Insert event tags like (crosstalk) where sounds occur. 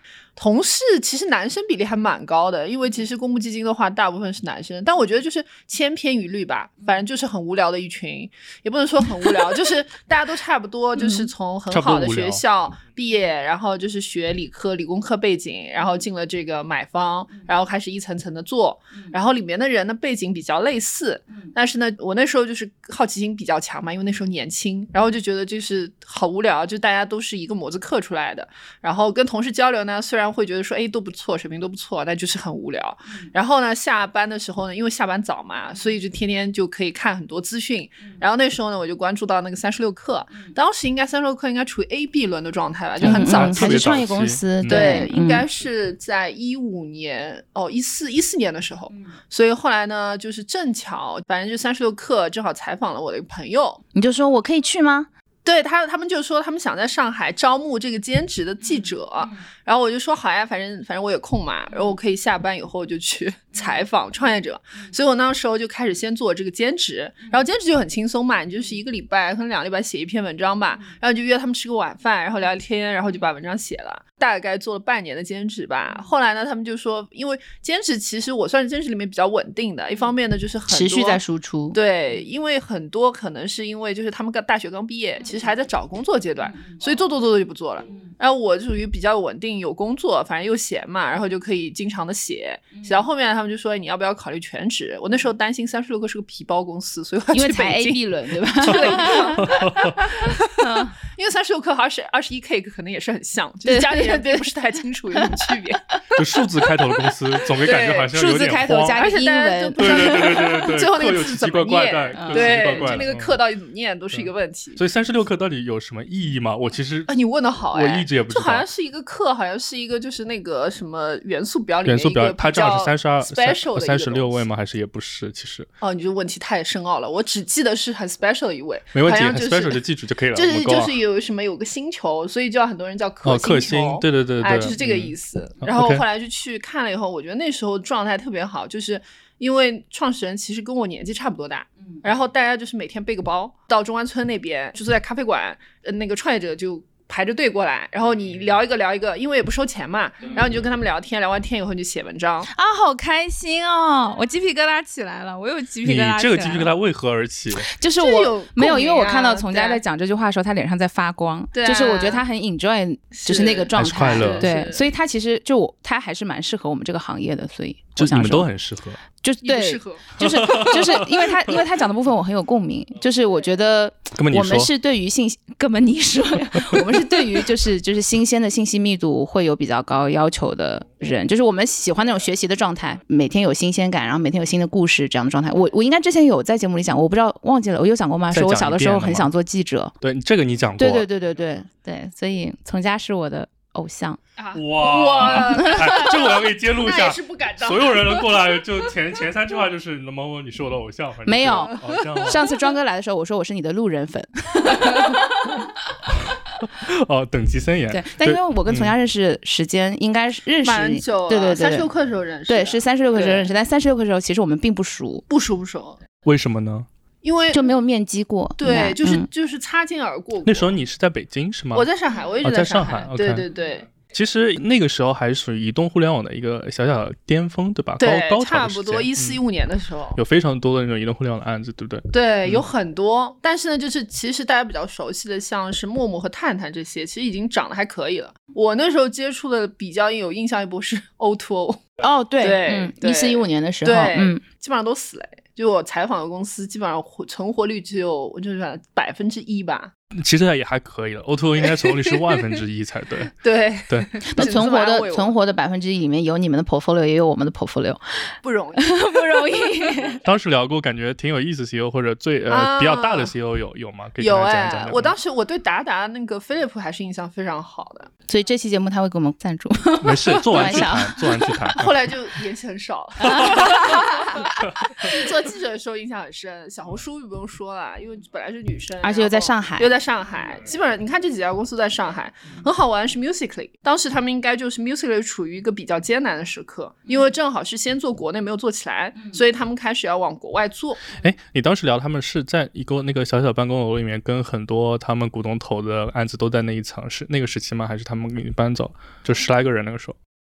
同事其实男生比例还蛮高的，因为其实公募基金的话，大部分是男生。但我觉得就是千篇一律吧，嗯反正就是很无聊的一群，也不能说很无 (laughs) 聊，就是大家都差不多，就是从很嗯差不多好的无聊学校毕业，然后就是学理科、理工科背景，然后进了这个买方，嗯然后开始一层层的做，然后里面的人的背景比较类似，嗯但是呢，我那时候就是好奇心比较强嘛，因为那时候年轻，然后就觉得就是好无聊，就大家都是一个模子刻出来的，然后跟同事交流呢，虽然会觉得说，哎，都不错，水平都不错，但就是很无聊。 (laughs) 然后呢，下班的时候呢，因为下班早嘛，所以就天天就可以看很多资讯。然后那时候呢，我就关注到那个三十六课，当时应该三十六课应该处于 A B 轮的状态吧，就很早嗯嗯期特还别是早创业期公司，嗯对，应该嗯是在一五年哦，一四一四年的时候，所以后来呢，就是正巧，反正就三十六氪正好采访了我的一个朋友，你就说我可以去吗？对他他们就说他们想在上海招募这个兼职的嗯记者，然后我就说好呀，反正反正我有空嘛，然后嗯我可以下班以后就去 (laughs) 采访创业者，所以我那时候就开始先做这个兼职，嗯然后兼职就很轻松嘛，你就是一个礼拜可能两个礼拜写一篇文章吧，嗯然后就约他们吃个晚饭，然后聊聊天，然后就把文章写了，大概做了半年的兼职吧。嗯后来呢，他们就说，因为兼职其实我算是兼职里面比较稳定的，一方面呢就是很嗯持续多在输出。对，因为很多可能是因为就是他们刚大学刚毕业，其实还在找工作阶段，所以做做做做就不做了。然后我属于比较稳定，有工作，反正又闲嘛，然后就可以经常的写。嗯写到后面他们就说你要不要考虑全职？我那时候担心三十六氪是个皮包公司，所以我要因为去才 (laughs) 北 A 京 B 轮对吧？去了一趟因为三十六氪和二十二十一 K 可能也是很像，就对是家里人并不是太清楚有什么区别。 (laughs) 就数字开头的公司，总给感觉好像数有字点开头慌加而个且英大家都文，不知道对对对对 (laughs) 对对最后那各个有字奇怎奇么怪怪念的，嗯各有奇奇怪对，怪就的那个嗯课到底怎么念都是一个问题。所以三十六课到底有什么意义吗？我其实啊，你问的好哎，我一直也不知就道好像是一个课，好像是一个就是那个什么元素表里面元素一表个它比正好较是三十二、 special 的三十六位嘛。吗？还是也不是？其实哦，你这问题太深奥了，我只记得是很 special 的一位，没问题好像很就是，special 就记住就可以了。就我是们够就啊是有什么有个星球，所以叫很多人叫哦，克星星球，，对对对对，哎，就是这个意思。思。嗯然后，OK 后来就去看了以后，我觉得那时候状态特别好，就是因为创始人其实跟我年纪差不多大，然后大家就是每天背个包到中关村那边，就坐在咖啡馆，呃，那个创业者就。排着队过来，然后你聊一个聊一个，因为也不收钱嘛，然后你就跟他们聊天，聊完天以后你就写文 (laughs) 章。啊，好开心哦！我鸡皮疙瘩起来了，我有鸡皮你疙瘩。这个鸡皮疙，瘩为何而起？就是这我有没有，共因鸣为我看到啊从对家在讲这句话的时候，他脸上在发光，对啊就是我觉得他很 enjoy，就是那个状态，还是快乐对，是所以他其实就我他还是蛮适合我们这个行业的，所以就我你想们说都很适合。就是你不对适，合， (laughs) 就是就是因为他因为他讲的部分我很有共鸣，就是我觉得根本你我们说是对于信息， (laughs) 根本你说呀，我们是对于就是就是新鲜的信息密度会有比较高要求的人，就是我们喜欢那种学习的状态，每天有新鲜感，然后每天有新的故事这样的状态。我我应该之前有在节目里讲过，我不知道忘记了，我有讲过吗？再说我讲小一的时遍候了很吗想做记者，对这个你讲过，对对对对对对，所以从家是我的偶像。啊， (laughs) 哇， (laughs) 哎这个我要给你揭露一那也下是。不敢当。啊所有人都过来，就前前三句话就是“某某，你是我的偶像”，反正没有就是哦这样吗上次庄哥来的时候，我说我是你的路人粉， (laughs) 哦，等级森严。对，但因为我跟从家认识时间应该是认识蛮久了，对对对，三十六课的时候认识，对是三十六课时候对认识，但三十六课时候其实我们并不熟，不熟不熟，为什么呢？因为就没有面基过。应对，该就是、嗯就是擦肩而过。那时候你是在北京是吗？我在上海，我一哦直在上上海，OK 对对对其实那个时候还是属于移动互联网的一个小小的巅峰，对吧？对，高高潮差的时不间多一四一嗯五年的时候，有非常多的那种移动互联网的案子，对不对？对，嗯有很多，但是呢，就是其实大家比较熟悉的，像是陌陌和探探这些，其实已经涨得还可以了。我那时候接触的比较有印象一波是 O to O，哦对对嗯，对一四一五年的时候，对，嗯，基本上都死了。就我采访的公司，基本上活存活率只有我就是百分之一吧。其实也还可以了，O2O 应该存活率是万分之一才对。 (laughs) 对 (laughs) 对，那只能存这么活安的慰我存活的百分之一里面有你们的 portfolio，也有我们的 portfolio， (laughs) 不容易。不容易。当时聊过，感觉挺有意思，CEO 或者最呃、啊比较大的 CEO 有有吗？ (laughs) 可以跟有大家哎、讲嗯讲吗。我当时我对达达那个飞利浦还是印象非常好的，所以这期节目他会给我们赞助， (laughs) 没事，做完开玩去 (laughs) 笑谈，做完去谈。嗯后来就联系很少了。 (laughs) 做记者的时候印象很深，小红书就不用说了，因为本来是女生， (laughs) 而且又在上海。海又。在上海，基本上你看这几家公司都在上海，很好玩是 Musically，当时他们应该就是 Musically 处于一个比较艰难的时刻，因嗯为正好是先做国内没有做起来，所以他们开始要往国外做。哎，你当时聊他们是在一个那个小小办公楼里面，跟很多他们股东投的案子都在那一层，是那个时期吗？还是他们给你搬走？就十来个人那个时候